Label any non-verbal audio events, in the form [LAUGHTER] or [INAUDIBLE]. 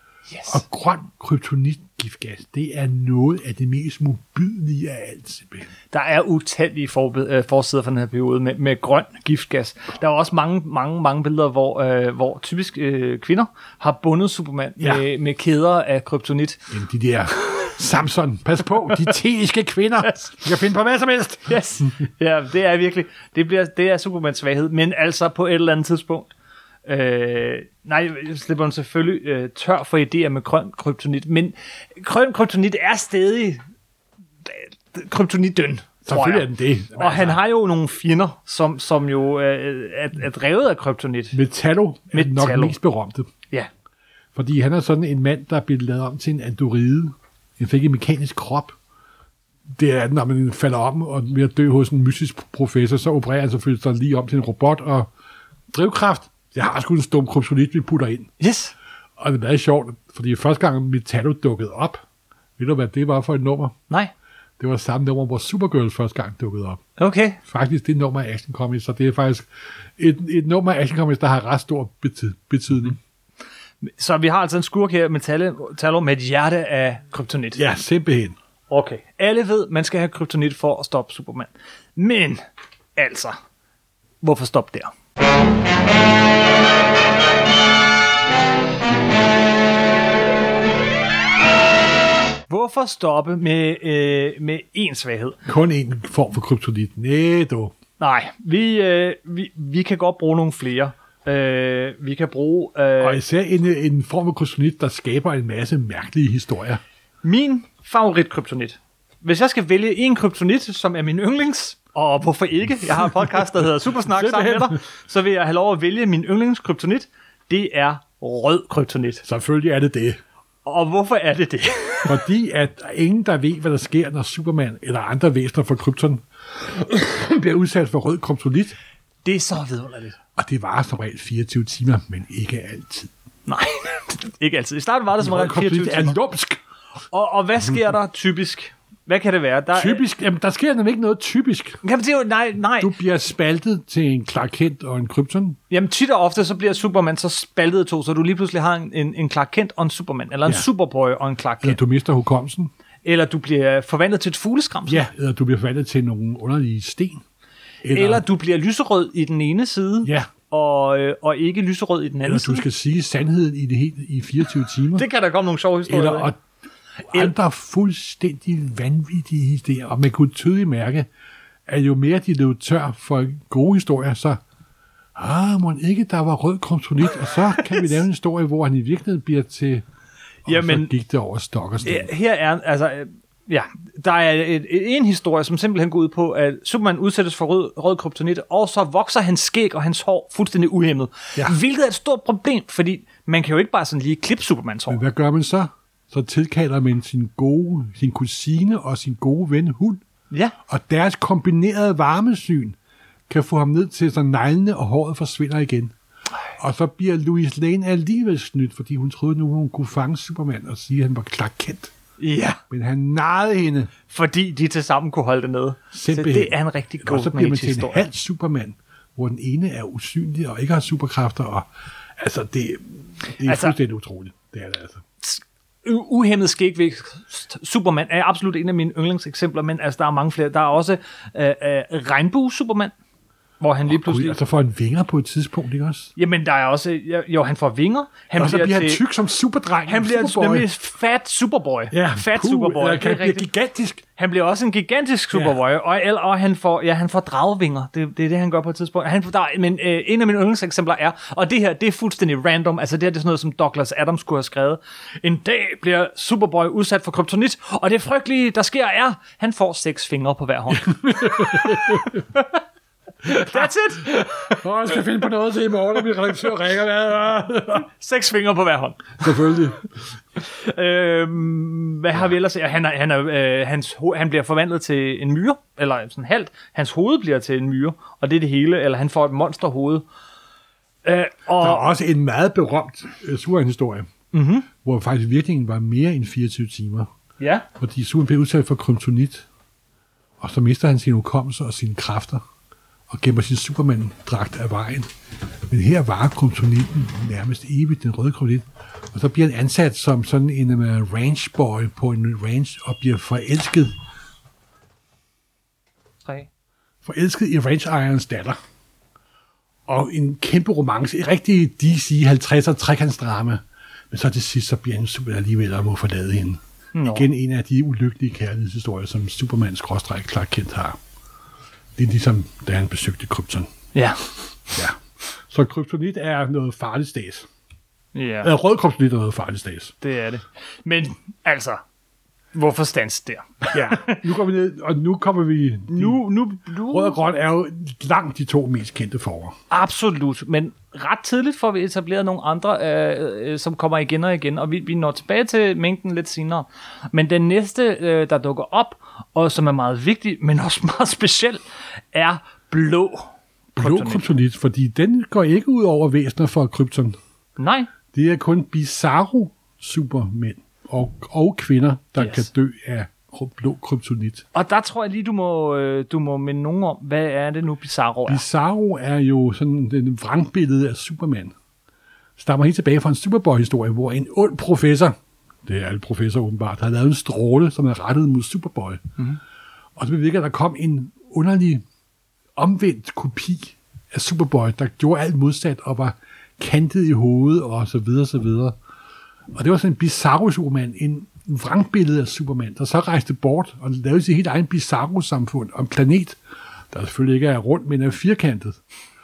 Yes. Og grøn kryptonitgiftgas, det er noget af det mest modbydelige af alt simpelthen. Der er utallige forbed, øh, forsider fra den her periode med, med grøn giftgas. Der er også mange, mange, mange billeder, hvor, øh, hvor typisk øh, kvinder har bundet Superman ja. Ja. med, med kæder af kryptonit. Men de der Samson, pas på, de teiske [LAUGHS] kvinder, de kan finde på hvad som helst. Yes. ja, det er virkelig, det, bliver, det er Supermans svaghed, men altså på et eller andet tidspunkt. Øh, nej, jeg slipper den selvfølgelig øh, tør for idéer med grøn kryptonit, men grøn kryptonit er stadig øh, kryptonitdøn. tror jeg. Selvfølgelig er den det. Og han har jo nogle fjender, som, som jo øh, er, er drevet af kryptonit. Metallo er Metallo. nok Metallo. den mest berømte, Ja. fordi han er sådan en mand, der er blevet lavet om til en andoride. Han fik en mekanisk krop. Det er, når man falder om og er ved at dø hos en mystisk professor, så opererer han selvfølgelig sig lige om til en robot og drivkraft. Jeg har sgu en stum kryptonit, vi putter ind. Yes. Og det er meget sjovt, fordi første gang Metallo dukkede op, ved du hvad det var for et nummer? Nej. Det var samme nummer, hvor Supergirl første gang dukkede op. Okay. Faktisk det nummer af Action Comics, så det er faktisk et, et nummer af Action Comics, der har ret stor bety- betydning. Så vi har altså en skurk her, Metallo, Metallo med et hjerte af kryptonit. Ja, simpelthen. Okay. Alle ved, man skal have kryptonit for at stoppe Superman. Men, altså, hvorfor stoppe der? Hvorfor stoppe med, øh, med én svaghed? Kun en form for kryptonit. Næh, dog. Nej, vi, øh, vi, vi kan godt bruge nogle flere. Øh, vi kan bruge... Og Øh, især en, en form for kryptonit, der skaber en masse mærkelige historier. min favorit kryptonit. Hvis jeg skal vælge en kryptonit, som er min yndlings, og hvorfor ikke? Jeg har en podcast, der hedder [LAUGHS] Supersnak sammen med dig. Så vil jeg have lov at vælge min yndlings kryptonit. Det er rød kryptonit. Selvfølgelig er det det. Og hvorfor er det [LAUGHS] det? Fordi at ingen, der ved, hvad der sker, når Superman eller andre væsener fra krypton [COUGHS] bliver udsat for rød kryptonit. Det er så vidunderligt. Og det varer som regel 24 timer, men ikke altid. Nej, [LAUGHS] ikke altid. I starten var det som Rød regel 24 kryptonit er timer. lumsk. Og, og hvad sker der typisk? Hvad kan det være? Der, Typisk, jamen, der sker nemlig ikke noget typisk. Jamen, det er jo, nej, nej. Du bliver spaltet til en Clark Kent og en Krypton. Jamen tit og ofte, så bliver Superman så spaltet i to, så du lige pludselig har en, en, en Clark Kent og en Superman, eller en ja. Ja. Superboy og en Clark Eller Kent. du mister hukommelsen. Eller du bliver forvandlet til et fugleskram. Ja, eller du bliver forvandlet til nogle underlige sten. Eller, Eller du bliver lyserød i den ene side, Ja. og, øh, og ikke lyserød i den anden eller du side. skal sige sandheden i det hele i 24 timer. Det kan der komme nogle sjove historier. eller ud af. og andre fuldstændig vanvittige historier. Og man kunne tydeligt mærke, at jo mere de løb tør for gode historier, så ah, må ikke, der var rød kryptonit, og så kan vi lave [LAUGHS] en historie, hvor han i virkeligheden bliver til, og Jamen- så gik det over stok og sten. Ja, her er, altså, øh, ja, der er et, et, en historie, som simpelthen går ud på, at Superman udsættes for rød, rød kryptonit, og så vokser hans skæg og hans hår fuldstændig uhemmet. Ja. Ja. Hvilket er et stort problem, fordi man kan jo ikke bare sådan lige klippe Supermans hår. Men hvad gør man så? Så tilkalder man sin gode, sin kusine og sin gode ven hund, Ja. og deres kombinerede varmesyn kan få ham ned til så neglene og håret forsvinder igen. Og så bliver Louise Lane alligevel snydt, fordi hun troede nu, hun kunne fange Superman og sige, at han var Clark Kent. Ja. Men han narrede hende. fordi de til sammen kunne holde det nede. Simpelthen. Så det er en rigtig Og så god bliver man til en Mage-historie. halv Superman, hvor den ene er usynlig og ikke har superkræfter. Og, altså, det, det er Altså- altså, fuldstændig utroligt. Det er det altså. U- Uhemmet skægvækst. Superman er absolut en af mine yndlingseksempler, men altså, der er mange flere. Der er også øh, øh, Regnbue-Superman, hvor han lige Gud, altså- pludselig... og så får han vinger på et tidspunkt, ikke også? Jamen, der er også... ja, Jo, han får vinger. Han og så bliver han til- tyk som superdreng. Han bliver Superboy. nemlig fat Superboy. ja, fat puh, Superboy. Eller det er kan blive rigtigt. gigantisk. Han bliver også en gigantisk Superboy, ja. og, el- og han får, ja, han får dragvinger. Det, det er det, han gør på et tidspunkt. Han, får- der, er- men øh, en af mine yndlingseksempler er, og det her, det er fuldstændig random, altså det her det er sådan noget, som Douglas Adams kunne have skrevet. En dag bliver Superboy udsat for kryptonit, og det frygtelige, der sker, er, han får seks fingre på hver hånd. That's it. [LAUGHS] Åh, jeg skal finde på noget til i morgen, når min redaktør ringer. Hvad? Seks fingre på hver hånd. Selvfølgelig. Øhm, hvad har vi ellers? Ja, han, er, han, er, øh, hans, ho- han bliver forvandlet til en myre, eller sådan halvt. Hans hoved bliver til en myre, og det er det hele. Eller han får et monsterhoved. Øh, Der og er også en meget berømt øh, Suran-historie, mm-hmm. Mhm. hvor faktisk virkningen var mere end 24 timer. ja, Fordi Suran blev udsat for kryptonit, og så mister han sin hukommelse og sine kræfter, og gemmer sin Superman-dragt af vejen. Men her var kryptonitten nærmest evigt, den røde kryptonit. Og så bliver han ansat som sådan en uh, ranchboy på en ranch, og bliver forelsket, tre. forelsket i ranchejernes datter. Og en kæmpe romance, en rigtig DC 50'er trekantsdrama. Men så til sidst, så bliver han Superman alligevel og må forlade hende. Nå. Igen en af de ulykkelige kærlighedshistorier, som Superman skråstrej Clark Kent har. Det er ligesom, da han besøgte Krypton. Ja. Ja. Så kryptonit er noget farligt stas. ja, Øh, rød kryptonit er noget farligt stas. det er det. Men altså, hvorfor stands der? Ja. Nu går vi ned, og nu kommer vi... [LAUGHS] Nu, nu, Rød og nu grøn er jo langt de to mest kendte former. absolut, men ret tidligt får vi etableret nogle andre, øh, øh, som kommer igen og igen, og vi, vi når tilbage til mængden lidt senere. Men den næste, øh, der dukker op, og som er meget vigtig, men også [LAUGHS] meget speciel, er blå. Blå kryptonit, fordi den går ikke ud over væsener fra krypton. Nej, Det er kun bizarro supermænd og, og kvinder, der Yes. yes. kan dø af kry- blå kryptonit. og der tror jeg lige, du må, øh, du må minde nogen om, hvad er det nu, Bizarro er? Bizarro er jo sådan den vrangbillede af Superman. Stammer helt tilbage fra en Superboy-historie, hvor en ond professor, det er alle professor åbenbart, har lavet en stråle, som er rettet mod Superboy. Mm-hmm. Og det bevirker, at der kom en underlig omvendt kopi af Superboy, der gjorde alt modsat og var kantet i hovedet og så videre, så videre. Og det var sådan en bizarro Superman, en vrangbillede af Superman, der så rejste bort og lavede sit helt egen bizarro samfund og en planet, der selvfølgelig ikke er rundt, men er firkantet.